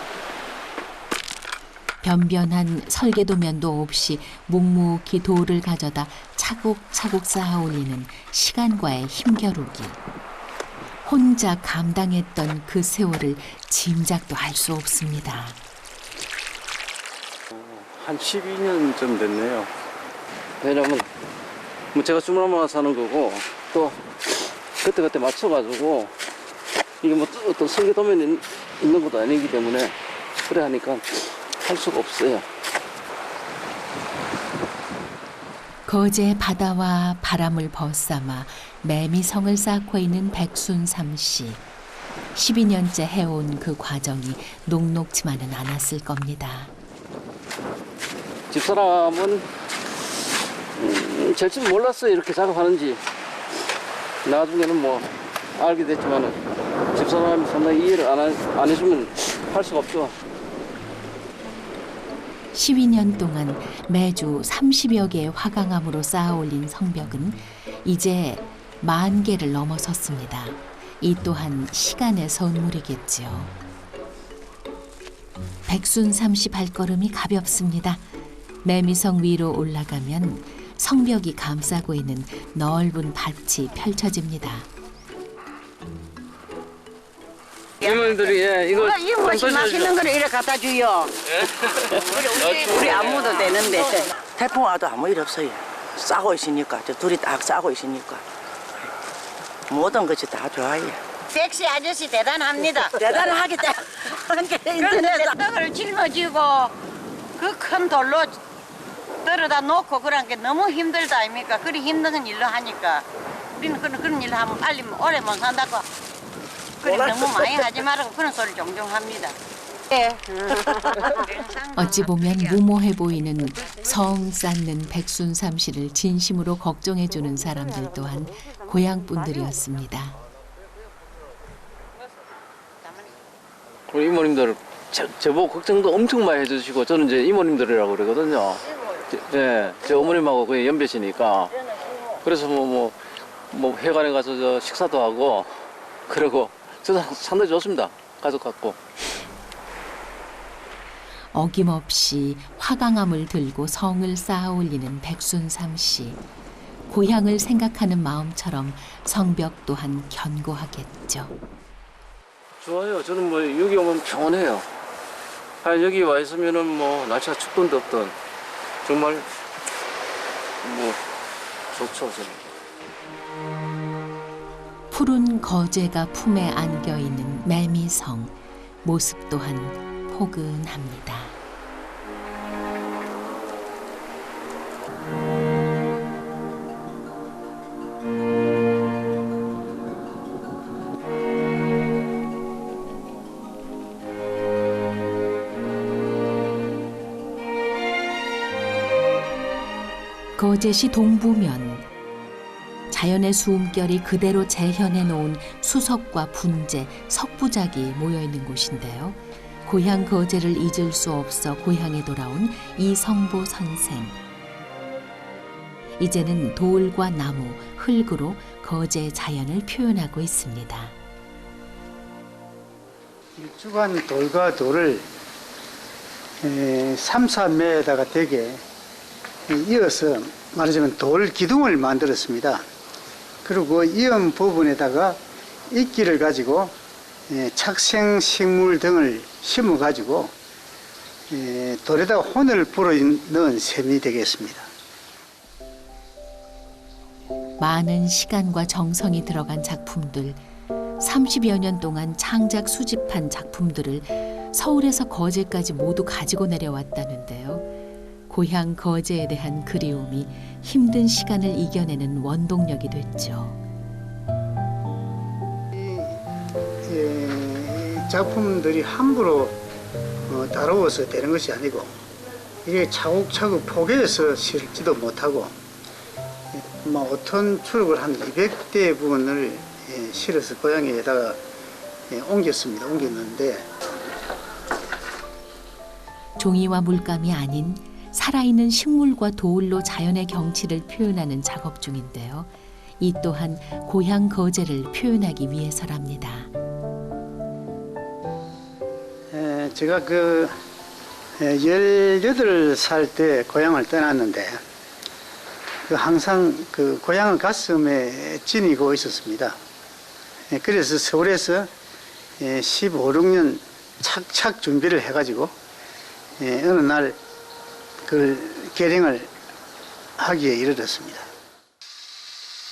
변변한 설계도면도 없이 묵묵히 돌을 가져다 차곡차곡 쌓아 올리는 시간과의 힘겨루기. 혼자 감당했던 그 세월을 짐작도 할 수 없습니다. 한 12년 쯤 됐네요. 왜냐면 뭐 제가 주문하면 사는 거고 또 그때그때 맞춰가지고 이게 뭐 어떤 설계도면이 있는 것도 아니기 때문에 그래 하니까 할 수가 없어요. 거제 바다와 바람을 벗삼아 매미성을 쌓고 있는 백순삼 씨. 12년째 해온 그 과정이 녹록지만은 않았을 겁니다. 집사람은 음, 절대 몰랐어요 이렇게 작업하는지 나중에는 뭐 알게 됐지만은 집사람이 상당히 이해를 안, 하- 안 해주면 할 수가 없죠 12년 동안 매주 30여 개의 화강암으로 쌓아 올린 성벽은 이제 만 개를 넘어섰습니다. 이 또한 시간의 선물이겠지요. 백순삼 씨 발걸음이 가볍습니다. 매미성 위로 올라가면 성벽이 감싸고 있는 넓은 밭이 펼쳐집니다. 이모님들이 예, 이거 어, 이 멋이 맛있는 거를 이렇게 갖다 주요. 우리, 우리, 우리 안무도 되는데. 태풍 와도 아무 일 없어요. 싸고 있으니까 저 둘이 딱 싸고 있으니까 모든 것이 다 좋아요. 섹시 아저씨 대단합니다. 대단하겠다. 그런데 떡을 짊어지고 그 큰 돌로 떨어다 놓고 그런 게 너무 힘들다 아닙니까? 그리 힘든 일로 하니까 우리는 그런, 그런 일을 하면 빨리 오래 못 산다고 그리 너무 많이 하지 말라고 그런 소리 종종 합니다. 예. 어찌 보면 무모해 보이는 성 쌓는 백순삼 씨를 진심으로 걱정해 주는 사람들 또한 고향 분들이었습니다. 우리 이모님들 저, 저보고 걱정도 엄청 많이 해주시고 저는 이제 이모님들이라고 그러거든요. 제- 예, 제 어머님하고 거의 연배시니까 그래서 뭐뭐뭐 회관에 가서 저 식사도 하고 그러고 저도 상당히 좋습니다. 가족 같고. 어김없이 화강암을 들고 성을 쌓아 올리는 백순삼 씨. 고향을 생각하는 마음처럼 성벽 또한 견고하겠죠. 좋아요. 저는 뭐 여기 오면 평온해요. 아 여기 와 있으면은 뭐 날씨가 춥든 덥든 정말 뭐 좋죠 저는. 푸른 거제가 품에 안겨 있는 매미성 모습 또한 포근합니다. 거제시 동부면 자연의 수음결이 그대로 재현해 놓은 수석과 분재, 석부작이 모여 있는 곳인데요. 고향 거제를 잊을 수 없어 고향에 돌아온 이성보 선생. 이제는 돌과 나무, 흙으로 거제 자연을 표현하고 있습니다. 일주간 돌과 돌을 3, 4m에다가 되게 이어서 말하자면 돌 기둥을 만들었습니다. 그리고 이은 부분에다가 이끼를 가지고 예, 착생 식물 등을 심어 가지고 예, 돌에다가 혼을 불어 넣은 셈이 되겠습니다. 많은 시간과 정성이 들어간 작품들, 30여 년 동안 창작 수집한 작품들을 서울에서 거제까지 모두 가지고 내려왔다는데요. 고향 거제에 대한 그리움이 힘든 시간을 이겨내는 원동력이 됐죠. 예, 이 작품들이 함부로 어, 다루어서 되는 것이 아니고 이게 차곡차곡 포개해서 실지도 못하고 예, 뭐 5톤 추력을 한 200대 분을 예, 실어서 고향에다가 예, 옮겼습니다. 옮겼는데 종이와 물감이 아닌 살아있는 식물과 돌로 자연의 경치를 표현하는 작업 중인데요. 이 또한 고향 거제를 표현하기 위해서랍니다. 에, 제가 그 에, 18살 때 고향을 떠났는데 그 항상 그 고향을 가슴에 지니고 있었습니다. 에, 그래서 서울에서 에, 15, 16년 착착 준비를 해가지고 에, 어느 날 그 결행을 하기에 이르렀습니다.